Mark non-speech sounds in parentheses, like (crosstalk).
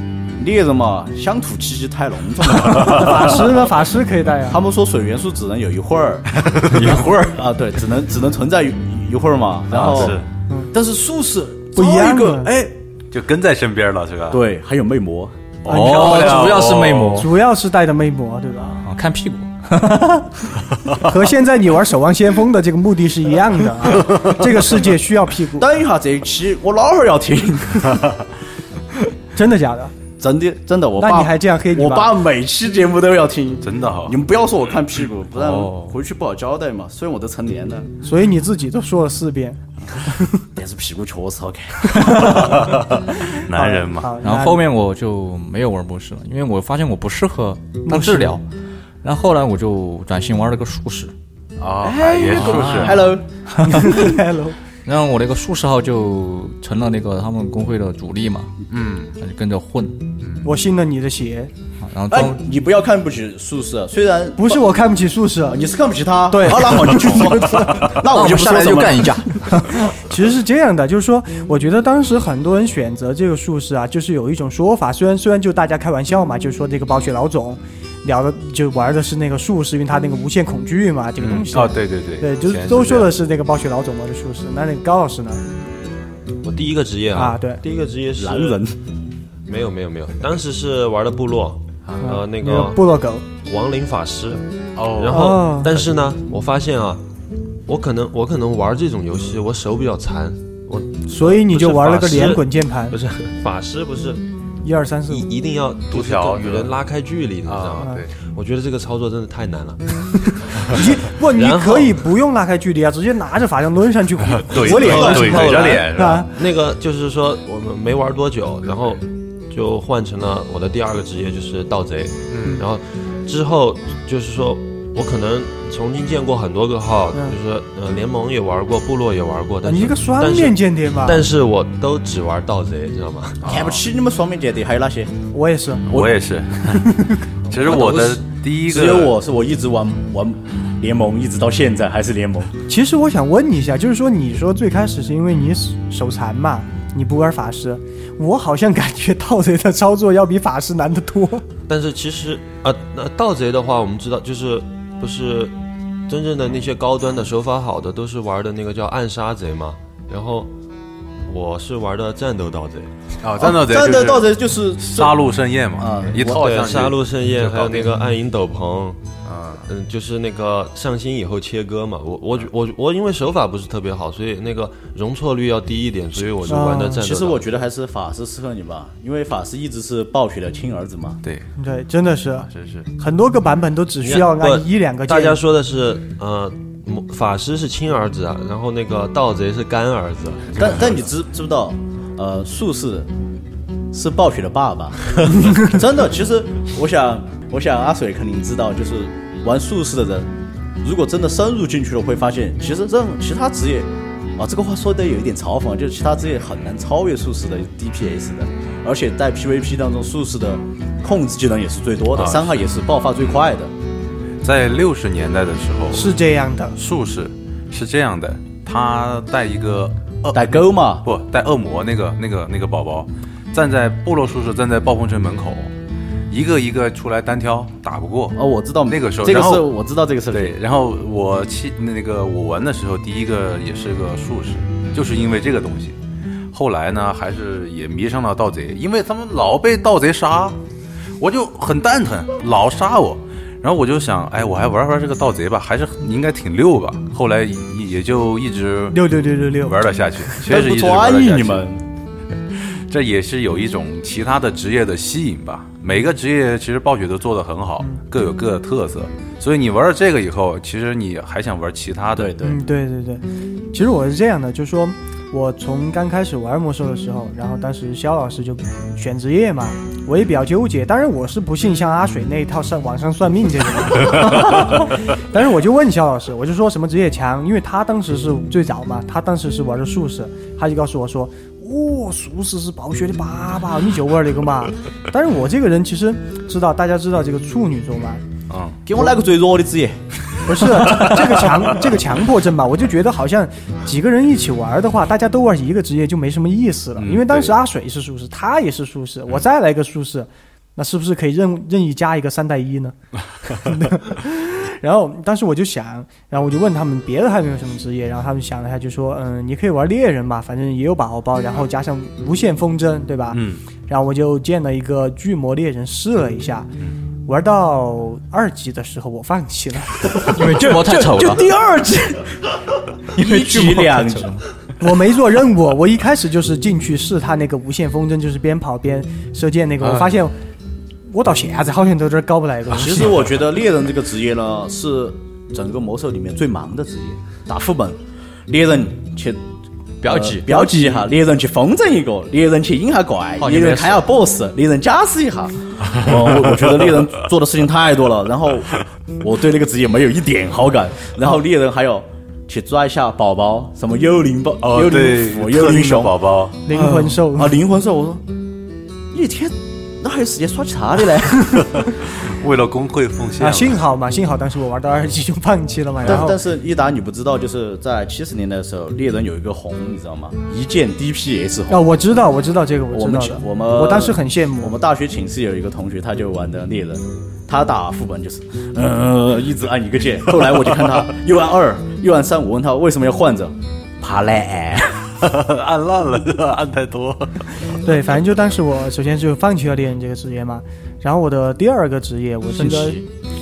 猎人嘛，乡土气息太浓重 (laughs) 了。法师呢？法师可以带啊。他们说水元素只能有一会 (laughs) 儿，一会儿啊，对，只能只能存在一一会儿嘛。然后，啊是但是术士不一样啊招个了，哎，就跟在身边了，是吧？，对，还有魅魔，哦，主要是魅魔主要是带的魅魔，对吧？ (laughs) 啊，看屁股，和现在你玩《守望先锋》的这个目的是一样的、 (laughs) 啊，这个世界需要屁股，等一下这一期我老二要听， (laughs) 真的假的？真的真的，我那爸你还这样黑你我爸爸每期节目都要听，真的哈你，们不要说我看屁股，不然哦回去不好交代嘛。虽然我都成年了，所以你自己都说了四遍，但是屁股确实好看。男人嘛，好，然后后面我就没有玩牧师了，因为我发现我不适合当治疗，然后后来我就转型玩了个术士，哎啊，海爷术士， Hello，那 hello，然后我那个术士号就成了那个他们工会的主力嘛，嗯，就跟着混，我信了你的邪，啊然后哎装，你不要看不起术士，虽然啊不是我看不起术士，啊你是看不起他，对好，那我就去做，那那我我就们不下说来什就么了干一架，其实是这样的，就是说，我觉得当时很多人选择这个术士啊，就是有一种说法，虽然虽然就大家开玩笑嘛，就是说这个暴雪老总聊的就玩的是那个术士，因为他那个无限恐惧嘛，这嗯个东西。哦，对对对，对，就以前是是都这说样的是那个暴雪老总玩的术士，那那个高老师呢？我第一个职业啊对第一个职业是男人，没有没有没有，当时是玩的部落，呃，那个部落狗，亡灵法师，哦，然哦后但是呢，我发现啊，我可能我可能玩这种游戏，我手比较残，我所以你就玩了个不是法师呃连滚键盘不，是法师不是一二三四五，一一定要读就是条跟是与吧人拉开距离，你知道吗？啊，对，我觉得这个操作真的太难了。你不，你然后可以不用拉开距离啊，直接拿着法杖抡上 (laughs) 去，怼我脸怼怼着脸是吧？啊，那个就是说我们没玩多久，然后就换成了我的第二个职业就是盗贼，嗯，然后之后就是说我可能曾经见过很多个号，嗯就是呃联盟也玩过，部落也玩过，但是你一个双面间谍吧？但是，但是我都只玩盗贼，知道吗？ (laughs) 看不起你们双面间谍，还有哪些？我也是，我也是。其实我的第一个，只有我是我一直玩玩联盟，一直到现在还是联盟。其实我想问你一下，就是说，你说最开始是因为你手手残嘛，你不玩法师，我好像感觉盗贼 (laughs) 的操作要比法师难得多。呃但是其实啊，那、盗贼的话，我们知道就是不是真正的那些高端的手法好的都是玩的那个叫暗杀贼嘛，然后我是玩的战斗盗贼，啊，战斗贼战就斗是盗贼就是杀戮盛宴嘛啊，一套对，上去杀戮盛宴，还有那个暗影斗篷，啊，嗯，就是那个上心以后切割嘛。我嗯我我我因为手法不是特别好，所以那个容错率要低一点，所以我就玩的战斗。嗯其实我觉得还是法师适合你吧，因为法师一直是暴雪的亲儿子嘛。对，对，真的是真是很多个版本都只需要按一两个键。大家说的是，呃，魔法师是亲儿子啊，然后那个盗贼是干儿子。啊但但你知知不知道，呃，术士是暴雪的爸 (laughs) 爸，真的。其实我想，我想阿水肯定知道，就是玩术士的人，如果真的深入进去了，会发现其实任其他职业。啊，这个话说的有一点嘲讽，就是其他职业很难超越术士的 DPS 的，而且在 PVP 当中，术士的控制技能也是最多的，啊伤害也是爆发最快的。在六十年代的时候，是这样的，术士是这样的，他带一个恶代沟嘛，不带恶魔那个那个那个宝宝，站在部落术士站在暴风城门口，一个一个出来单挑，打不过。哦，我知道那个时候这个然后是我知道这个事对情，，然后我去那个我玩的时候，第一个也是个术士，就是因为这个东西。后来呢，还是也迷上了盗贼，因为他们老被盗贼杀，我就很蛋疼，老杀我。然后我就想，哎，我还玩玩这个盗贼吧，还是应该挺溜吧。后来也也就一直六六六六六，玩了下去，确但实不一直玩专了一下你去。们。这也是有一种其他的职业的吸引吧。每个职业其实暴雪都做得很好，各有各的特色。所以你玩了这个以后，其实你还想玩其他的。对对，嗯，对对对，其实我是这样的，就是说我从刚开始玩魔兽的时候，然后当时肖老师就选职业嘛，我也比较纠结。当然我是不信像阿水那一套上网上算命这种， (laughs) 但是我就问肖老师，我就说什么职业强，因为他当时是最早嘛，他当时是玩的术士，他就告诉我说。哦，术士是暴雪的爸爸，你就玩那个嘛。 (laughs) 但是我这个人其实知道，大家知道这个处女座嘛，嗯，给我来个最弱的职业， (laughs) 不是这个 (laughs) 强这个强迫症吧？我就觉得好像几个人一起玩的话，大家都玩一个职业就没什么意思了。嗯因为当时阿水是术士，他也是术士，我再来一个术士，那是不是可以任任意加一个三带一呢？(laughs) (laughs) 然后当时我就想，然后我就问他们别的还有没有什么职业，然后他们想了一下就说，嗯，你可以玩猎人吧，反正也有把敖包，然后加上无限风筝，对吧？嗯，然后我就建了一个巨魔猎人试了一下，嗯玩到二级的时候我放弃了。因哎为巨魔太丑就了，第二集， (laughs) 因为一巨举魔太两丑举。了。我没做任务，我一开始就是进去试探那个无限风筝，就是边跑边射箭那个，啊我发现我到现在好像都这搞不来东 (laughs) 其西。实我觉得猎人这个职业呢，是整个魔兽里面最忙的职业。打副本，猎人去标记呃标记一下，猎人去风筝一个，猎人去引下怪哦，猎你人别砍下 BOSS，猎人加死一下。哦我我觉得猎人做的事情太多了，然后我对那个职业没有一点好感。然后猎人还有去抓一下宝宝，什么幽灵宝、哦幽灵对，斧、特幽定灵的熊，宝宝，灵魂兽，啊，灵魂兽，我说一天哪还有时间刷其他的嘞？为了工会奉献啊，。幸好嘛，幸好当时我玩到二级就放弃了嘛。 (laughs) 然但后但是一达你不知道，就是在七十年代的时候，猎人有一个红，你知道吗？一键 DPS 啊，红。我知道，我知道这个，我我知们道寝的。我们我当时很羡我慕，们大学寝室有一个同学，他就玩的猎人，他打副本就是，呃，一直按一个键。后来我就看他 (laughs) 又按二，又按三，我问他为什么要换着，爬 (laughs) 嘞。按烂了，是 (laughs) 吧按太多。对，反正就当时我首先就放弃了猎人这个职业嘛。然后我的第二个职业，我记神得奇，